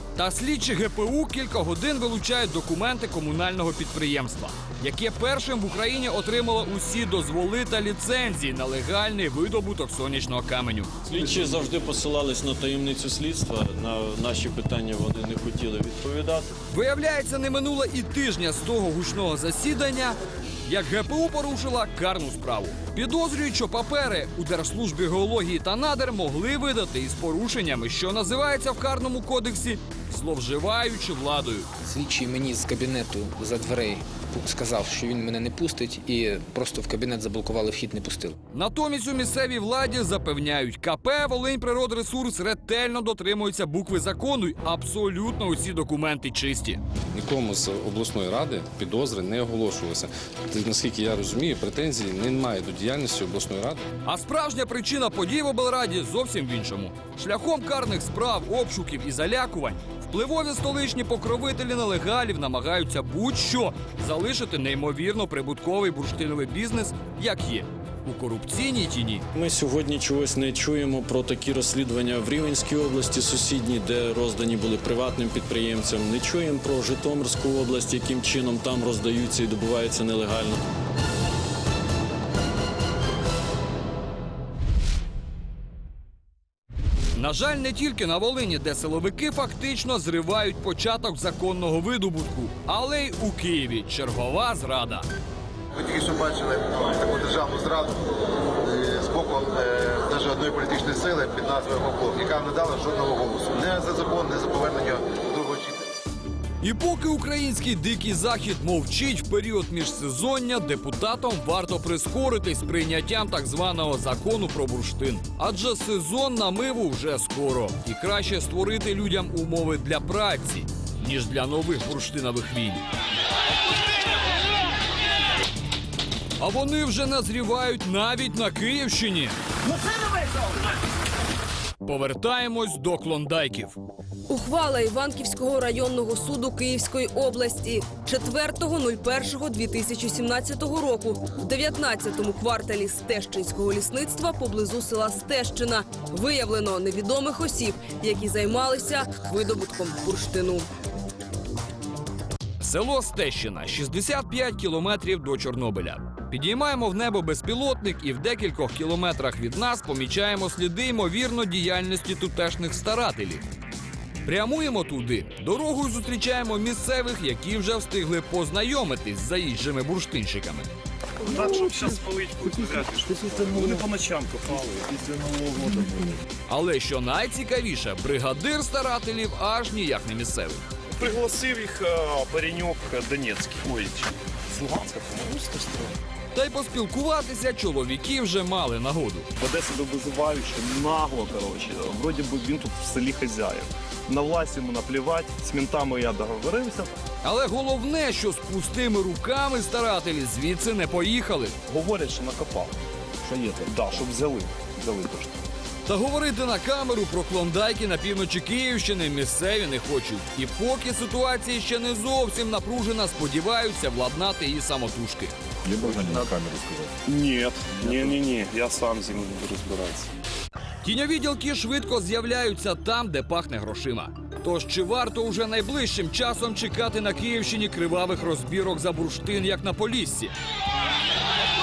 Та слідчі ГПУ кілька годин вилучають документи комунального підприємства, яке першим в Україні отримало усі дозволи та ліцензії на легальний видобуток сонячного каменю. Слідчі завжди посилались на таємницю слідства. На наші питання вони не хотіли відповідати. Виявляється, не минуло і тижня з того гучного засідання, як ГПУ порушила карну справу. Підозрюють, що папери у Держслужбі геології та надр могли видати із порушеннями, що називається в карному кодексі зловживаючи владою. Слідчий мені з кабінету за дверей сказав, що він мене не пустить, і просто в кабінет заблокували вхід, не пустили. Натомість у місцевій владі запевняють, КП Волинь Природресурс ретельно дотримується букви закону, й абсолютно усі документи чисті. Нікому з обласної ради підозри не оголошувалися. Наскільки я розумію, претензій немає до діяльності обласної ради. А справжня причина подій в облраді зовсім в іншому. Шляхом карних справ, обшуків і залякувань впливові столичні покровителі нелегалів намагаються будь-що залишити неймовірно прибутковий бурштиновий бізнес, як є. У корупційній тіні Ми сьогодні чогось не чуємо про такі розслідування в Рівенській області, сусідні, де роздані були приватним підприємцям. Не чуємо про Житомирську область, яким чином там роздаються і добуваються нелегально. На жаль, не тільки на Волині, де силовики фактично зривають початок законного видобутку, але й у Києві чергова зрада. Ми тільки що бачили таку державну зраду е, з боку е, навіть одної політичної сили під назвою ГОПО, яка не дала жодного голосу. Не за закон, не за повернення. І поки український дикий захід мовчить в період міжсезоння, депутатам варто прискорити з прийняттям так званого закону про бурштин. Адже сезон намиву вже скоро, і краще створити людям умови для праці, ніж для нових бурштинових війн. А вони вже назрівають навіть на Київщині. Повертаємось до клондайків. Ухвала Іванківського районного суду Київської області 4.01.2017 року в 19-му кварталі Стещинського лісництва поблизу села Стещина виявлено невідомих осіб, які займалися видобутком бурштину. Село Стещина 65 кілометрів до Чорнобиля. Підіймаємо в небо безпілотник, і в декількох кілометрах від нас помічаємо сліди ймовірно діяльності тутешних старателів. Прямуємо туди. Дорогою зустрічаємо місцевих, які вже встигли познайомитись з заїжджими бурштинщиками. Так, щоб зараз спалить, вряд. Вони по ночам копали. Але що найцікавіше, бригадир старателів аж ніяк не місцевий. Пригласив їх е, пареньок Донецький. Ой, з Луганська, по-моєму, з. Та й поспілкуватися чоловіки вже мали нагоду. Веде себе визиваючи, нагло, коротше. Вроді би він тут в селі хазяїв. На власть йому наплівати, з ментами я договорився. Але головне, що з пустими руками старателі звідси не поїхали. Говорять, що накопав. Що є там? Да, щоб взяли. Взяли точно. Та говорити на камеру про клондайки на півночі Київщини місцеві не хочуть. І поки ситуація ще не зовсім напружена, сподіваються владнати її самотужки. Є бажання на камеру сказати? Ні, ні, ні, ні. Я сам з ним буду розбиратися. Тіньові ділки швидко з'являються там, де пахне грошима. Тож чи варто уже найближчим часом чекати на Київщині кривавих розбірок за бурштин, як на Поліссі?